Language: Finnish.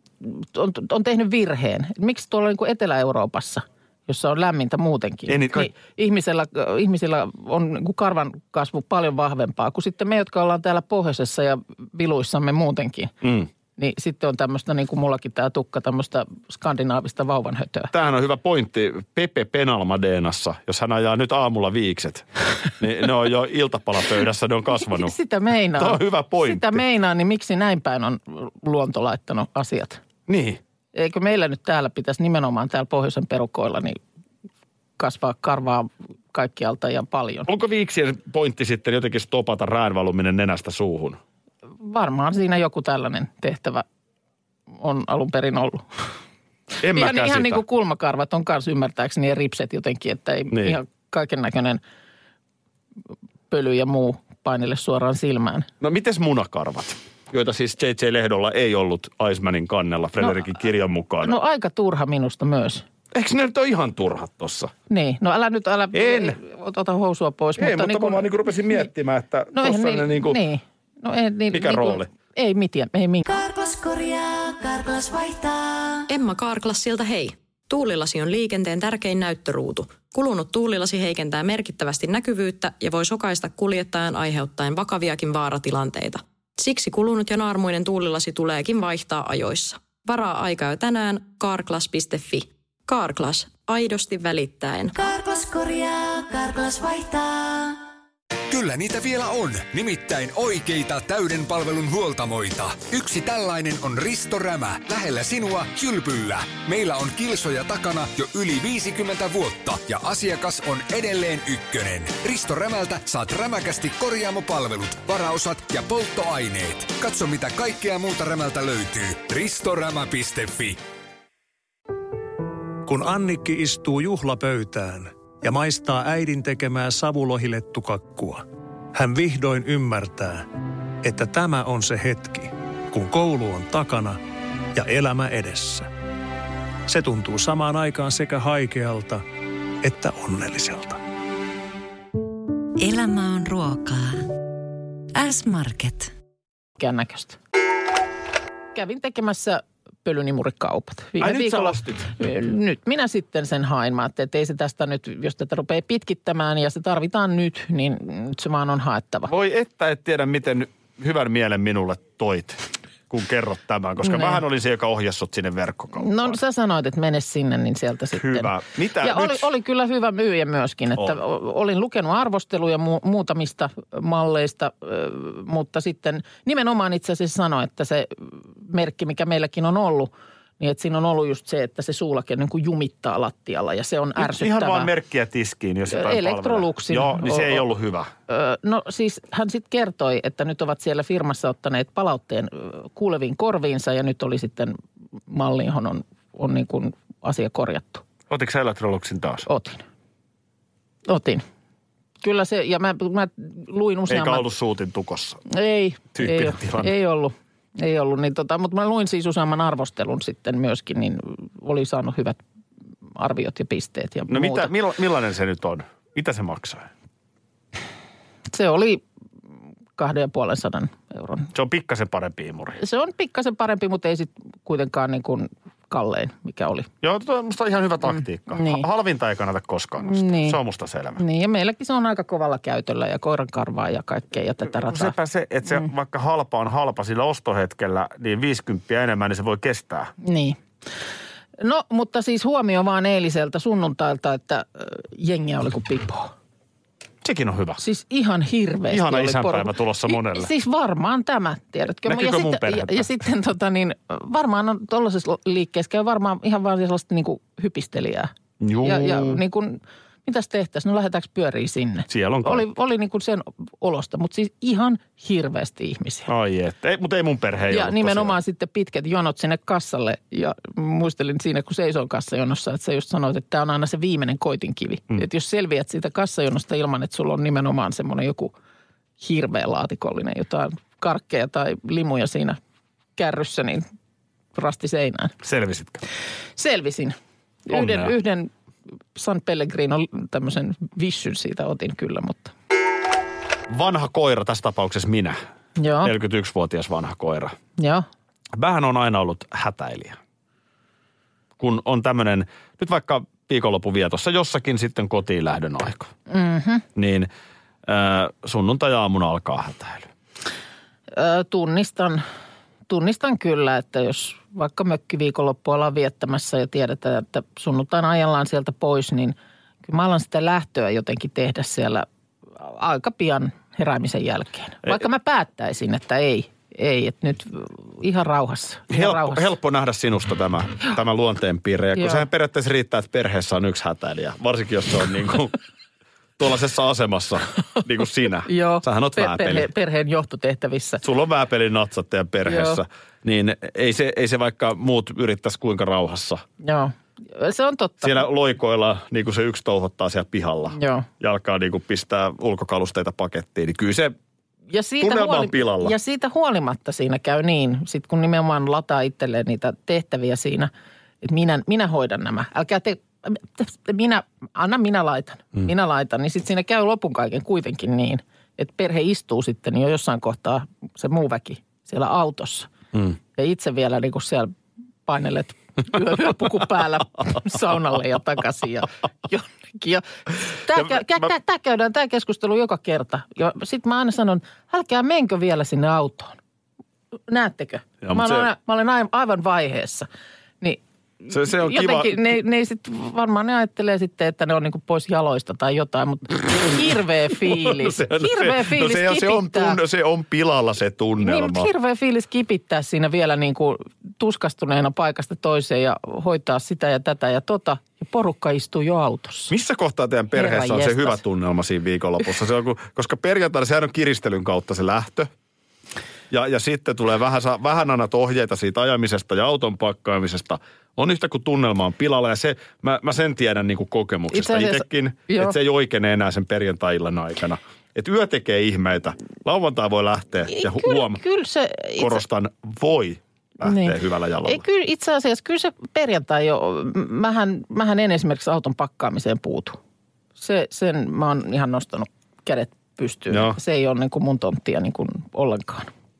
on, on tehnyt virheen. Miksi tuolla niin kuin Etelä-Euroopassa, jossa on lämmintä muutenkin, Niin Ei niitä kaik- ihmisellä, ihmisillä on niin kuin karvan kasvu paljon vahvempaa kuin sitten me, jotka ollaan täällä pohjoisessa ja viluissamme muutenkin. Mm. Niin sitten on tämmöistä, niin kuin mullakin tämä tukka, tämmöistä skandinaavista vauvanhötöä. Tämähän on hyvä pointti Pepe Penalmadeenassa. Jos hän ajaa nyt aamulla viikset, niin ne on jo iltapalapöydässä, ne on kasvanut. Sitä meinaa. Tämä on hyvä pointti. Sitä meinaa, niin miksi näin päin on luonto laittanut asiat? Niin. Eikö meillä nyt täällä pitäisi nimenomaan täällä pohjoisen perukoilla niin kasvaa karvaa kaikkialta ja paljon? Onko viiksien pointti sitten jotenkin stopata räänvaluminen nenästä suuhun? Varmaan siinä joku tällainen tehtävä on alun perin ollut. En mä ihan, käsitä. ihan niin kuin kulmakarvat on kanssa ymmärtääkseni ja ripset jotenkin, että ei Niin. niin. ihan kaiken näköinen pöly ja muu painele suoraan silmään. No mites munakarvat, joita siis J.J. Lehdolla ei ollut Icemanin kannella Frederikin kirjan mukaan? No aika turha minusta myös. Eikö ne nyt ole ihan turhat tossa? Niin, no älä nyt, älä En. ota housua pois. Ei, mutta, niin mä vaan niin rupesin miettimään, että no, eihän tossa ne niin, niin kuin... niin. No, ei, niin, Mikä niin kuin- rooli? Ei mitään, ei minkään. Karklas korjaa, Karklas vaihtaa. Emma Karklas siltä hei. Tuulilasi on liikenteen tärkein näyttöruutu. Kulunut tuulilasi heikentää merkittävästi näkyvyyttä ja voi sokaista kuljettajan aiheuttaen vakaviakin vaaratilanteita. Siksi kulunut ja naarmuinen tuulilasi tuleekin vaihtaa ajoissa. Varaa aika jo tänään karklas.fi. Karklas, aidosti välittäen. Karklas korjaa, Karklas vaihtaa. Kyllä niitä vielä on, nimittäin oikeita täyden palvelun huoltamoita. Yksi tällainen on Risto Rämä, lähellä sinua, Kylpyllä. Meillä on kilsoja takana jo yli 50 vuotta ja asiakas on edelleen ykkönen. Risto Rämältä saat rämäkästi korjaamopalvelut, varaosat ja polttoaineet. Katso mitä kaikkea muuta Rämältä löytyy. ristorämä.fi Kun Annikki istuu juhlapöytään ja maistaa äidin tekemää savulohilettukakkua, hän vihdoin ymmärtää, että tämä on se hetki, kun koulu on takana ja elämä edessä. Se tuntuu samaan aikaan sekä haikealta että onnelliselta. Elämä on ruokaa. S-Market. näköistä. Kävin tekemässä pölynimurikaupat. Viime Ai nyt sä viikolla- ostit? Nyt minä sitten sen hain. Mä ajattelin, että ei se tästä nyt, jos tätä rupeaa pitkittämään ja se tarvitaan nyt, niin nyt se vaan on haettava. Voi että et tiedä, miten hyvän mielen minulle toit, kun kerrot tämän, koska Ne. vähän oli se, joka ohjasi sut sinne verkkokauppaan. Niin. No sä sanoit, että mene sinne, niin sieltä sitten. Hyvä. Mitä ja nyt? oli, oli kyllä hyvä myyjä myöskin, että On. o- olin lukenut arvosteluja mu- muutamista malleista, ö, mutta sitten nimenomaan itse asiassa sanoi, että se merkki, mikä meilläkin on ollut, niin että siinä on ollut just se, että se suulake niin kuin jumittaa lattialla ja se on ärsyttävää. Ihan vaan merkkiä tiskiin, jos jotain palvelee. Electroluxin. Joo, niin se O- ei o- ollut hyvä. Öö, No siis hän sitten kertoi, että nyt ovat siellä firmassa ottaneet palautteen öö, kuuleviin korviinsa ja nyt oli sitten malli, johon on, on niin kuin asia korjattu. Otitko sä Electroluxin taas? Otin. Otin. Kyllä se, ja mä, mä luin useamman... Eikä ollut suutin tukossa. Ei, tyyppinen ei, oo- tilanne. ei ollut. Ei ollut, niin tota, mutta mä luin siis useamman arvostelun sitten myöskin, niin oli saanut hyvät arviot ja pisteet ja No muuta. mitä, mil, millainen se nyt on? Mitä se maksaa? Se oli kahden ja puolen sadan euron Se on pikkasen parempi imuri. se on pikkasen parempi, mutta ei sit kuitenkaan niin kuin kallein, mikä oli. Joo, tuo on musta ihan hyvä taktiikka. Mm, niin. Ha- Halvinta ei kannata koskaan nostaa. Niin. Se on musta selvä. Niin, ja meilläkin se on aika kovalla käytöllä ja koiran karvaa ja kaikkea ja tätä rataa. Sepä se, että se mm. vaikka halpa on halpa sillä ostohetkellä, niin 50 enemmän, niin se voi kestää. Niin. No, mutta siis huomio vaan eiliseltä sunnuntailta, että äh, jengiä oli kuin pipo. Sekin on hyvä. Siis ihan hirveästi Ihana oli isänpäivä porukka. tulossa I- monelle. Siis varmaan tämä, tiedätkö. Näkyykö ja, mun sitten, ja, perhettä? ja, sitten tota niin, varmaan on tuollaisessa liikkeessä käy varmaan ihan vaan sellaista niin kuin hypistelijää. Juu. Ja, ja niin kuin, mitäs tehtäisiin? No lähdetäänkö pyöriin sinne? Siellä on Oli, oli niin kuin sen olosta, mutta siis ihan hirveästi ihmisiä. Ai et, ei, mutta ei mun perhe ei ja ollut nimenomaan sitten pitkät jonot sinne kassalle. Ja muistelin siinä, kun seisoin kassajonossa, että sä just sanoit, että tämä on aina se viimeinen koitinkivi. Mm. Että jos selviät siitä kassajonosta ilman, että sulla on nimenomaan semmoinen joku hirveä laatikollinen, jotain karkkeja tai limuja siinä kärryssä, niin rasti seinään. tosiaan. Selvisitkö? Selvisin. Onnea. Yhden, yhden San Pellegrino tämmöisen vissyn siitä otin kyllä, mutta Vanha koira, tässä tapauksessa minä. joo, 41-vuotias vanha koira. joo. Vähän on aina ollut hätäilijä. Kun on tämmöinen, nyt vaikka viikonlopun vietossa jossakin sitten kotiin lähdön aika. Mm-hmm. Niin äh, sunnuntai-aamuna alkaa hätäily. Ö, tunnistan, tunnistan kyllä, että jos vaikka mökkiviikonloppu ollaan viettämässä ja tiedetään, että sunnuntaina ajellaan sieltä pois, niin kyllä mä alan sitä lähtöä jotenkin tehdä siellä aika pian heräämisen jälkeen. E- Vaikka mä päättäisin, että ei, ei, että nyt ihan rauhassa. Ihan Helppo, rauhassa. helppo nähdä sinusta tämä, tämä luonteenpiirre. Ja kun Joo. sehän periaatteessa riittää, että perheessä on yksi hätäilijä. Varsinkin, jos se on niin kuin tuollaisessa asemassa, niin kuin sinä. Joo. Sähän oot Per- vääpeli. perheen johtotehtävissä. Sulla on vääpelin natsat teidän perheessä. Niin ei se, ei se vaikka muut yrittäisi kuinka rauhassa. Joo. Se on totta. Siellä loikoilla, niin kuin se yksi touhottaa siellä pihalla. Joo. Ja alkaa niin kuin pistää ulkokalusteita pakettiin. Niin kyllä se, Ja siitä, Tunnelma on pilalla. ja siitä huolimatta siinä käy niin, sit kun nimenomaan lataa itselleen niitä tehtäviä siinä, että minä, minä hoidan nämä. Älkää te, minä, anna minä laitan, mm. minä laitan. Niin sitten siinä käy lopun kaiken kuitenkin niin, että perhe istuu sitten jo jossain kohtaa se muu väki siellä autossa. Mm. Ja itse vielä niin kuin siellä painelet yö- yöpuku päällä saunalle ja takaisin ja jonnekin. Ja tämä, Ja kä- mä- kä- tämä käydään tämä keskustelu joka kerta. Ja sitten mä aina sanon, älkää menkö vielä sinne autoon. Näettekö? Joo, mä, mut olen, se- aina- mä olen aivan, aivan vaiheessa. Niin se, se on kiva. jotenkin ne, ne ei sit, varmaan ne ajattelee sitten, että ne on niinku pois jaloista tai jotain, mutta hirveä fiilis. No se- hirveä no fiilis se, no se, se, on kipittää. tunne, se on pilalla se Niin, tunnelma. mutta hirveä fiilis kipittää siinä vielä niin kuin tuskastuneena paikasta toiseen ja hoitaa sitä ja tätä ja tota. Ja porukka istuu jo autossa. Missä kohtaa teidän perheessä Herra on se jestas. hyvä tunnelma siinä viikonlopussa? Se on, kun, koska perjantaina sehän on kiristelyn kautta se lähtö. Ja, ja sitten tulee vähän, saa- vähän annat ohjeita siitä ajamisesta ja auton pakkaamisesta. On yhtä kuin tunnelma on pilalla ja se, mä, mä sen tiedän niin kuin kokemuksesta Itse asiassa- itsekin, joo. että se ei oikene enää sen perjantai-illan aikana. Että yö tekee ihmeitä. Lauantai voi lähteä ja hu- Kyllä- huom, Kyllä se itse- korostan, voi lähteä Niin. hyvällä jalalla. Ei, kyllä, itse asiassa kyllä se perjantai jo, mähän, mähän en esimerkiksi auton pakkaamiseen puutu. Se, sen mä oon ihan nostanut kädet pystyyn. Joo. Se ei ole niin kuin mun tonttia niin kuin ollenkaan.